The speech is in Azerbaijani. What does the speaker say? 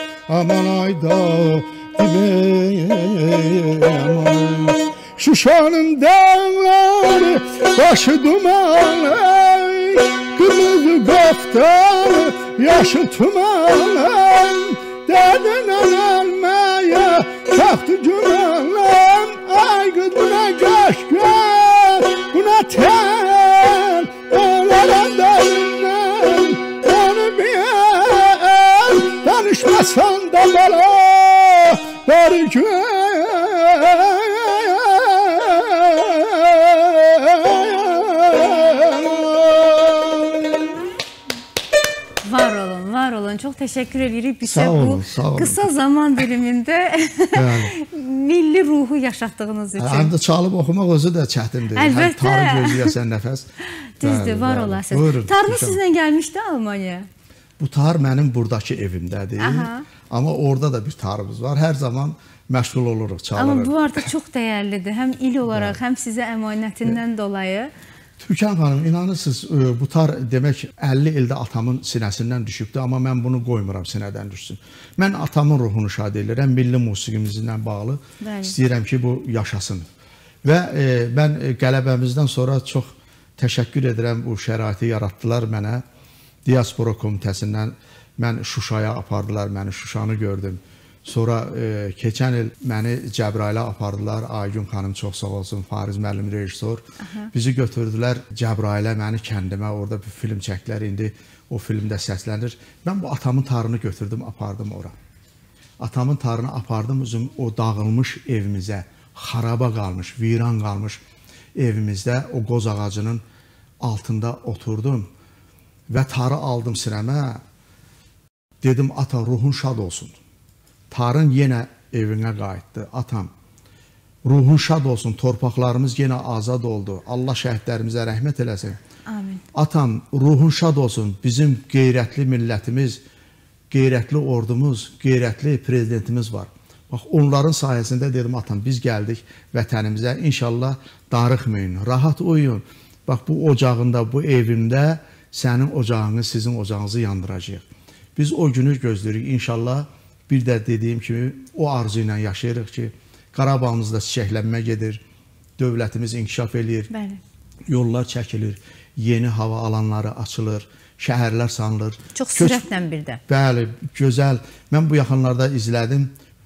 Aman ayda aman Şuşanın dağları başı duman Kırmızı kaftanı yaşıtmalam Derdine vermeye çaktı cümelem Ay kız bu ne kaşka bu ne ter Oğlanın derinden onu bir el Danışmasan da bana der ki təşəkkür edirik bizə Sağ olun, bu sağ olun. qısa zaman dilimində milli ruhu yaşatdığınız üçün. Həm də çalıb oxumaq özü də çətindir. Əlbəttə. Həm tarı gözləyəsən nəfəs. Düzdür, Bəli, var bəli. olasınız. Buyurun, Tarınız Türkan. sizlə gəlmişdi Almaniyaya. Bu tar mənim burdakı evimdədir. Aha. Amma orada da bir tarımız var. Hər zaman məşğul oluruq, çalırıq. Amma bu artıq çox dəyərlidir. Həm il olaraq, həm sizə əmanətindən dolayı. Türkan xanım, inanırsınız, e, bu tar demək 50 ildə atamın sinəsindən düşübdü, amma mən bunu qoymuram sinədən düşsün. Mən atamın ruhunu şad edirəm, milli musiqimizlə bağlı. Bəli. İstəyirəm ki, bu yaşasın. Və e, mən qələbəmizdən sonra çox təşəkkür edirəm bu şəraiti yaratdılar mənə. Diaspora komitəsindən mən Şuşaya apardılar, məni Şuşanı gördüm. Sonra e, keçən il məni Cəbrayıla apardılar. Aygün xanım çox sağ olsun, Fariz müəllim rejissor. Bizi götürdülər Cəbrayıla, məni kəndimə. Orada bir film çəkdilər. İndi o filmdə səslənir. Mən bu atamın tarını götürdüm, apardım ora. Atamın tarını apardım üzüm o dağılmış evimizə, xaraba qalmış, viran qalmış evimizdə o qoz ağacının altında oturdum və tarı aldım sinəmə. Dedim ata ruhun şad olsun. Tarın yenə evinə qayıtdı. Atam ruhun şad olsun. Torpaqlarımız yenə azad oldu. Allah şəhidlərimizə rəhmət eləsin. Amin. Atam ruhun şad olsun. Bizim qeyrətli millətimiz, qeyrətli ordumuz, qeyrətli prezidentimiz var. Bax onların sayəsində dedim atam biz gəldik vətənimizə. İnşallah darıxmayın, rahat uyuyun. Bax bu ocağında, bu evimdə sənin ocağını, sizin ocağınızı yandıracağıq. Biz o günü gözləyirik. İnşallah bir də dediyim kimi o arzu ilə yaşayırıq ki, Qarabağımızda çiçəklənmə gedir, dövlətimiz inkişaf eləyir Bəli. yollar çəkilir, yeni hava alanları açılır, şəhərlər salınır. Çox sürətlə bir də. Bəli, gözəl. Mən bu yaxınlarda izlədim.